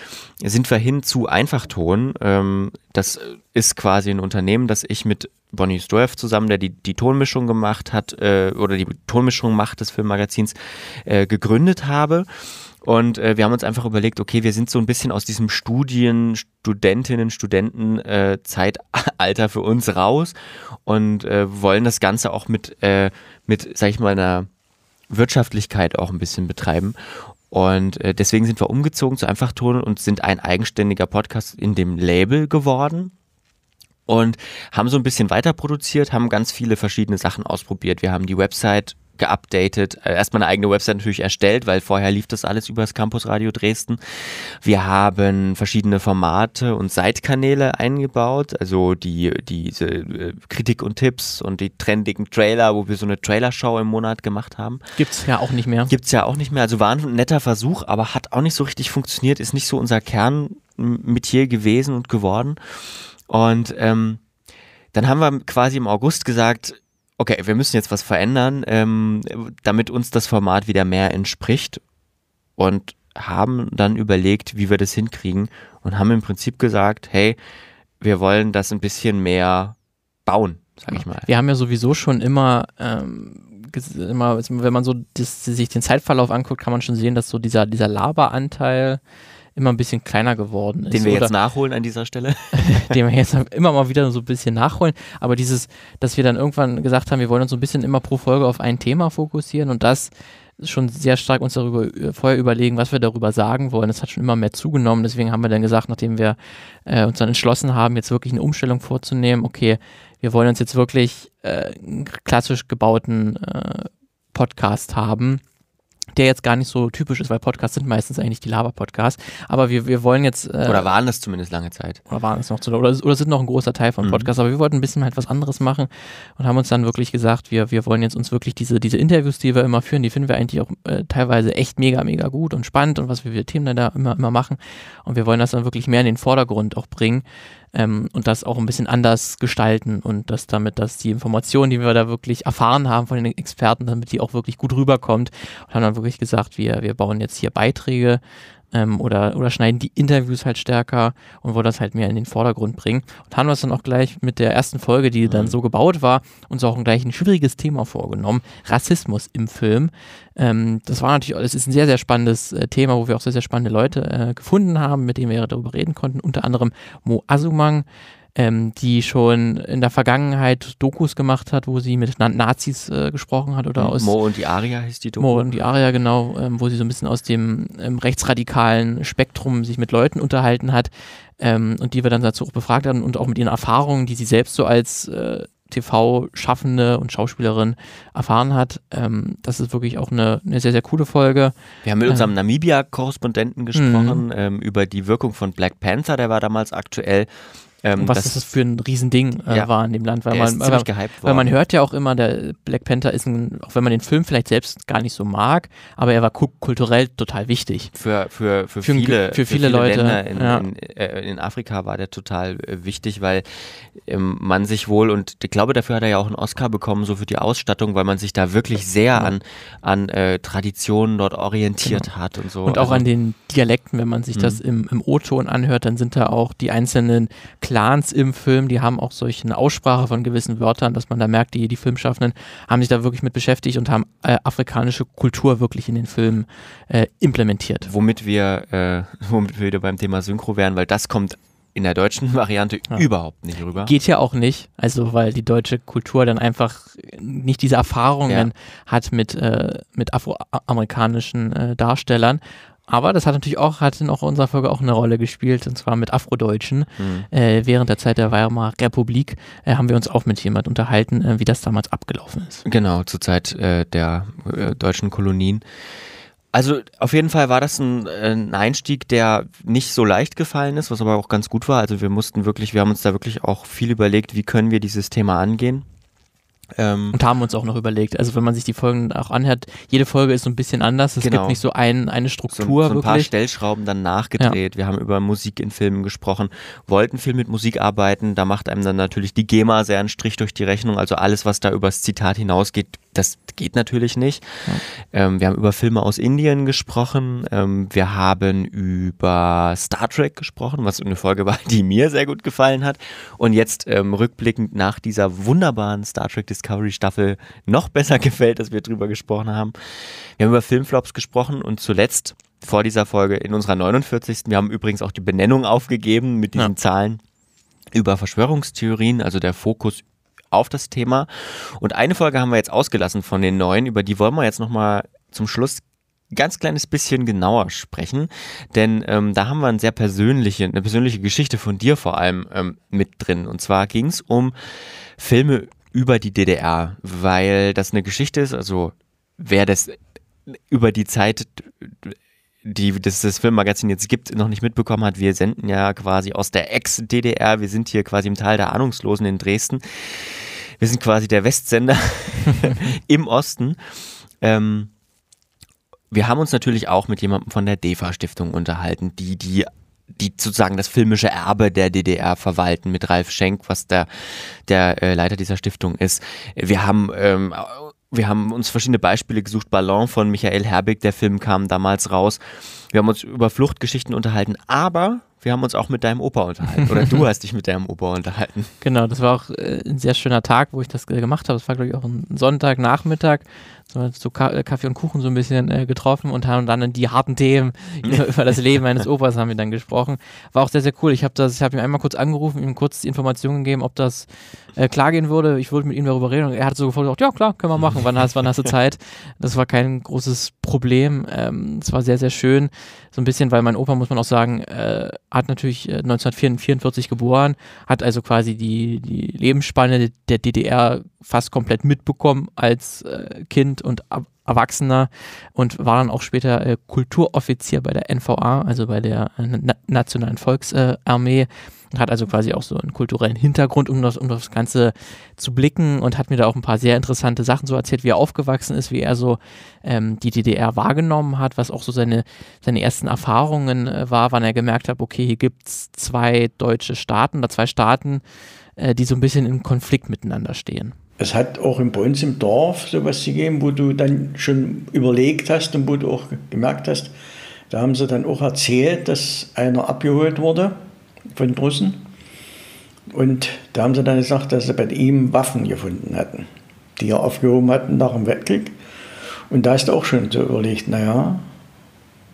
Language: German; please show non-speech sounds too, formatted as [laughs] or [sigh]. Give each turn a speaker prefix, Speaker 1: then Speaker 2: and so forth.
Speaker 1: sind wir hin zu Einfachton. Ähm, das ist quasi ein Unternehmen, das ich mit Bonnie Stoev zusammen, der die, die Tonmischung gemacht hat äh, oder die Tonmischung macht des Filmmagazins, äh, gegründet habe. Und äh, wir haben uns einfach überlegt, okay, wir sind so ein bisschen aus diesem Studien, Studentinnen, Studenten äh, Zeitalter für uns raus und äh, wollen das Ganze auch mit, äh, mit, sag ich mal, einer Wirtschaftlichkeit auch ein bisschen betreiben. Und äh, deswegen sind wir umgezogen zu Einfachton und sind ein eigenständiger Podcast in dem Label geworden und haben so ein bisschen weiter produziert, haben ganz viele verschiedene Sachen ausprobiert. Wir haben die Website geupdatet, äh, erstmal eine eigene Website natürlich erstellt, weil vorher lief das alles über das Campus Radio Dresden. Wir haben verschiedene Formate und Seitkanäle eingebaut, also die diese äh, Kritik und Tipps und die trendigen Trailer, wo wir so eine Trailershow im Monat gemacht haben.
Speaker 2: Gibt's ja auch nicht mehr.
Speaker 1: Gibt's ja auch nicht mehr. Also war ein netter Versuch, aber hat auch nicht so richtig funktioniert, ist nicht so unser Kernmetier gewesen und geworden. Und ähm, dann haben wir quasi im August gesagt, okay, wir müssen jetzt was verändern, ähm, damit uns das Format wieder mehr entspricht und haben dann überlegt, wie wir das hinkriegen und haben im Prinzip gesagt, hey, wir wollen das ein bisschen mehr bauen, sag ich mal.
Speaker 2: Wir haben ja sowieso schon immer, ähm, immer wenn man so das, sich den Zeitverlauf anguckt, kann man schon sehen, dass so dieser, dieser Laberanteil immer ein bisschen kleiner geworden ist.
Speaker 1: Den wir jetzt nachholen an dieser Stelle. [laughs]
Speaker 2: den wir jetzt [laughs] immer mal wieder so ein bisschen nachholen. Aber dieses, dass wir dann irgendwann gesagt haben, wir wollen uns so ein bisschen immer pro Folge auf ein Thema fokussieren und das schon sehr stark uns darüber äh, vorher überlegen, was wir darüber sagen wollen. Das hat schon immer mehr zugenommen. Deswegen haben wir dann gesagt, nachdem wir äh, uns dann entschlossen haben, jetzt wirklich eine Umstellung vorzunehmen, okay, wir wollen uns jetzt wirklich äh, einen klassisch gebauten äh, Podcast haben, der jetzt gar nicht so typisch ist, weil Podcasts sind meistens eigentlich die Laber-Podcasts. Aber wir, wir wollen jetzt. Äh,
Speaker 1: Oder waren das zumindest lange Zeit.
Speaker 2: oder waren es noch zu oder, oder sind noch ein großer Teil von
Speaker 1: Mhm.
Speaker 2: Podcasts, aber wir wollten ein bisschen halt was anderes machen und haben uns dann wirklich gesagt, wir, wir wollen jetzt uns wirklich diese, diese Interviews, die wir immer führen, die finden wir eigentlich auch äh, teilweise echt mega, mega gut und spannend und was wir für Themen dann da immer, immer machen und wir wollen das dann wirklich mehr in den Vordergrund auch bringen ähm, und das auch ein bisschen anders gestalten und das damit, dass die Information, die wir da wirklich erfahren haben von den Experten, damit die auch wirklich gut rüberkommt. Und haben dann wirklich gesagt, wir, wir bauen jetzt hier Beiträge ähm, oder, oder schneiden die Interviews halt stärker und wollen das halt mehr in den Vordergrund bringen. Und haben wir es dann auch gleich mit der ersten Folge, die dann so gebaut war, uns auch gleich ein schwieriges Thema vorgenommen, Rassismus im Film. Ähm, das war natürlich, es ist ein sehr, sehr spannendes äh, Thema, wo wir auch sehr, sehr spannende Leute äh, gefunden haben, mit denen wir darüber reden konnten, unter anderem Mo Asumang, ähm, die schon in der Vergangenheit Dokus gemacht hat, wo sie mit Na Nazis äh, gesprochen hat oder aus
Speaker 1: Mo und die Aria hieß die Doku.
Speaker 2: Mo und die Aria, genau, ähm, wo sie so ein bisschen aus dem ähm, rechtsradikalen Spektrum sich mit Leuten unterhalten hat ähm, und die wir dann dazu auch befragt haben und auch mit ihren Erfahrungen, die sie selbst so als äh, TV-Schaffende und Schauspielerin erfahren hat. Ähm, das ist wirklich auch eine, eine sehr, sehr coole Folge.
Speaker 1: Wir haben mit
Speaker 2: Ähm,
Speaker 1: unserem Namibia-Korrespondenten gesprochen ähm, über die Wirkung von Black Panther, der war damals aktuell. Ähm,
Speaker 2: was das, für ein Riesending äh,
Speaker 1: Ja.
Speaker 2: war in dem Land, weil man, weil, weil man hört ja auch immer, der Black Panther ist ein, auch wenn man den Film vielleicht selbst gar nicht so mag, aber er war ku kulturell total wichtig.
Speaker 1: für, für, für,
Speaker 2: Für
Speaker 1: viele,
Speaker 2: für viele Leute,
Speaker 1: Länder in,
Speaker 2: ja.
Speaker 1: in, äh, in Afrika war der total äh, wichtig, weil ähm, man sich wohl, und ich glaube, dafür hat er ja auch einen Oscar bekommen, so für die Ausstattung, weil man sich da wirklich sehr
Speaker 2: Genau.
Speaker 1: an, an äh, Traditionen dort orientiert hat und so.
Speaker 2: Und auch
Speaker 1: Also-
Speaker 2: an den Dialekten, wenn man sich
Speaker 1: Mhm.
Speaker 2: das im, im O-Ton anhört, dann sind da auch die einzelnen Clans im Film, die haben auch solche eine Aussprache von gewissen Wörtern, dass man da merkt, die, die Filmschaffenden haben sich da wirklich mit beschäftigt und haben äh, afrikanische Kultur wirklich in den Film äh, implementiert.
Speaker 1: Womit wir, äh, [laughs] womit wir wieder beim Thema Synchro wären, weil das kommt in der deutschen [laughs] Variante überhaupt nicht rüber.
Speaker 2: Geht ja auch nicht, also weil die deutsche Kultur dann einfach nicht diese Erfahrungen hat mit, äh, mit afroamerikanischen äh, Darstellern. Aber das hat natürlich auch, hat in auch unserer Folge auch eine Rolle gespielt, und zwar mit Afrodeutschen.
Speaker 1: Mhm.
Speaker 2: Äh, während der Zeit der Weimarer Republik äh, haben wir uns auch mit jemand unterhalten, äh, wie das damals abgelaufen ist.
Speaker 1: Genau, zur Zeit äh, der äh, deutschen Kolonien. Also auf jeden Fall war das ein, äh, ein Einstieg, der nicht so leicht gefallen ist, was aber auch ganz gut war. Also wir mussten wirklich, wir haben uns da wirklich auch viel überlegt, wie können wir dieses Thema angehen. Ähm,
Speaker 2: Und haben uns auch noch überlegt, also wenn man sich die Folgen auch anhört, jede Folge ist so ein bisschen anders. Es
Speaker 1: Genau.
Speaker 2: gibt nicht so ein, eine
Speaker 1: so,
Speaker 2: Struktur
Speaker 1: so ein paar. Stellschrauben dann nachgedreht. Wir haben über Musik in Filmen gesprochen, wollten viel mit Musik arbeiten. Da macht einem dann natürlich die GEMA sehr einen Strich durch die Rechnung. Also alles, was da übers Zitat hinausgeht, das geht natürlich nicht. Ähm, wir haben über Filme aus Indien gesprochen. Ähm, wir haben über Star Trek gesprochen, was eine Folge war, die mir sehr gut gefallen hat. Und jetzt ähm, rückblickend nach dieser wunderbaren Star Trek Discovery Staffel noch besser [laughs] gefällt, dass wir drüber gesprochen haben. Wir haben über Filmflops gesprochen und zuletzt vor dieser Folge in unserer 49. Wir haben übrigens auch die Benennung aufgegeben mit diesen Zahlen über Verschwörungstheorien, also der Fokus auf das Thema. Und eine Folge haben wir jetzt ausgelassen von den neuen, über die wollen wir jetzt nochmal zum Schluss ganz kleines bisschen genauer sprechen, denn ähm, da haben wir eine sehr persönliche, eine persönliche Geschichte von dir vor allem ähm, mit drin. Und zwar ging es um Filme über die DDR, weil das eine Geschichte ist, also wer das über die Zeit die das, das Filmmagazin jetzt gibt, noch nicht mitbekommen hat, wir senden ja quasi aus der Ex-DDR, wir sind hier quasi im Teil der Ahnungslosen in Dresden. Wir sind quasi der Westsender [laughs] im Osten. Ähm, wir haben uns natürlich auch mit jemandem von der DEFA-Stiftung unterhalten, die die die sozusagen das filmische Erbe der DDR verwalten mit Ralf Schenk, was der, der äh, Leiter dieser Stiftung ist. Wir haben ähm, wir haben uns verschiedene Beispiele gesucht. Ballon von Michael Herbig, der Film kam damals raus. Wir haben uns über Fluchtgeschichten unterhalten, aber wir haben uns auch mit deinem Opa unterhalten. Oder du [laughs] hast dich mit deinem Opa unterhalten.
Speaker 2: Genau, das war auch äh, ein sehr schöner Tag, wo ich das äh, gemacht habe. Das war, glaube ich, auch ein Sonntagnachmittag. So, so Kaffee und Kuchen so ein bisschen äh, getroffen und haben dann die harten Themen [laughs] über, über das Leben eines Opas haben wir dann gesprochen. War auch sehr, sehr cool. Ich habe das, ich habe ihm einmal kurz angerufen, ihm kurz die Informationen gegeben, ob das äh, klar gehen würde. Ich wollte mit ihm darüber reden und er hat so gefragt, ja klar, können wir machen. Wann hast, wann hast du Zeit? Das war kein großes Problem. Ähm, es war sehr, sehr schön. So ein bisschen, weil mein Opa, muss man auch sagen, äh, hat natürlich äh, 1944 geboren, hat also quasi die, die Lebensspanne der DDR fast komplett mitbekommen als äh, Kind und Erwachsener und war dann auch später äh, Kulturoffizier bei der NVA, also bei der äh, Na Nationalen Volksarmee hat also quasi auch so einen kulturellen Hintergrund, um das, um das Ganze zu blicken und hat mir da auch ein paar sehr interessante Sachen so erzählt, wie er aufgewachsen ist, wie er so ähm, die DDR wahrgenommen hat, was auch so seine, seine ersten Erfahrungen äh, war, wann er gemerkt hat, okay, hier gibt es zwei deutsche Staaten oder zwei Staaten, äh, die so ein bisschen im Konflikt miteinander stehen.
Speaker 3: Es hat auch bei uns im Dorf sowas gegeben, wo du dann schon überlegt hast und wo du auch gemerkt hast, da haben sie dann auch erzählt, dass einer abgeholt wurde von den Russen. Und da haben sie dann gesagt, dass sie bei ihm Waffen gefunden hatten, die er aufgehoben hatten nach dem Weltkrieg. Und da hast du auch schon so überlegt, naja,